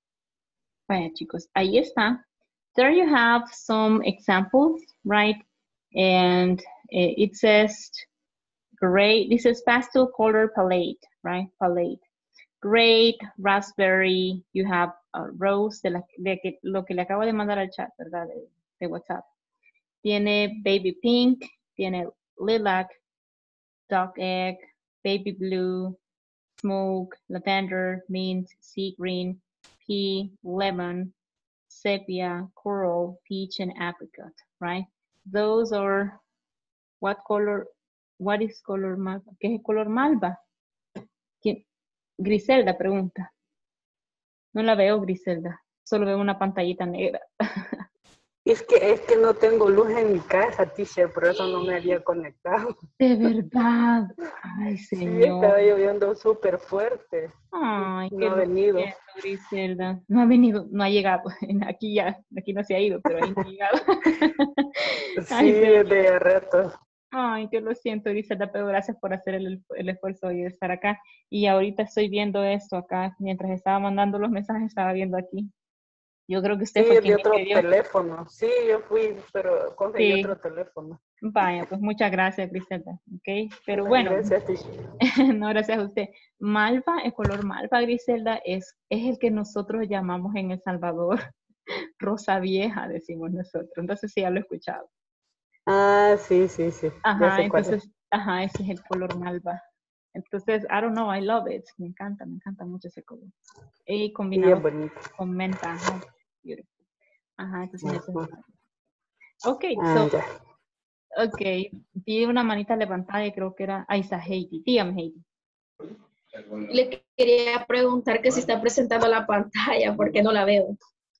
Chicos, ahí está. There you have some examples, right? And eh, it says great, this is pastel color palette, right? Palette. Great, raspberry, you have uh, rose, de, la, de que, lo que le acabo de mandar al chat, ¿verdad? De, de WhatsApp. Tiene baby pink, tiene lilac, dark egg, baby blue, smoke, lavender, mint, sea green, pea, lemon, sepia, coral, peach, and apricot, right? Those are what color, what is color malva? ¿Qué es color malva? Griselda pregunta. No la veo, Griselda. Solo veo una pantallita negra. Es que, es que no tengo luz en mi casa, teacher, por eso no me había conectado. De verdad. Ay, Sí, señor. estaba lloviendo súper fuerte. Ay, No qué ha venido. No ha venido, no ha llegado. Aquí ya, aquí no se ha ido, pero ahí no ha llegado. Sí, Ay, de reto. Ay, que lo siento, Griselda, pero gracias por hacer el, el esfuerzo hoy de estar acá. Y ahorita estoy viendo esto acá, mientras estaba mandando los mensajes, estaba viendo aquí. Yo creo que usted Sí, fue de quien me otro teléfono. Sí, yo fui, pero conseguí Sí. otro teléfono. Vaya, pues muchas gracias, Griselda. Ok, pero bueno, Gracias, no, gracias a usted. Malva, el color malva, Griselda, es, es el que nosotros llamamos en El Salvador rosa vieja, decimos nosotros. Entonces sí, ya lo he escuchado. Ah, sí, sí, sí. Ajá, es. entonces, ajá, ese es el color malva. Entonces, I don't know, I love it. Me encanta, me encanta mucho ese color. Y combinado con menta, ajá. Beautiful. Ajá, entonces malva. Ok, Ah, so, ok, vi una manita levantada y creo que era, ahí está Heidi. Dígame, Heidi. Le quería preguntar que si está presentando la pantalla, porque no la veo.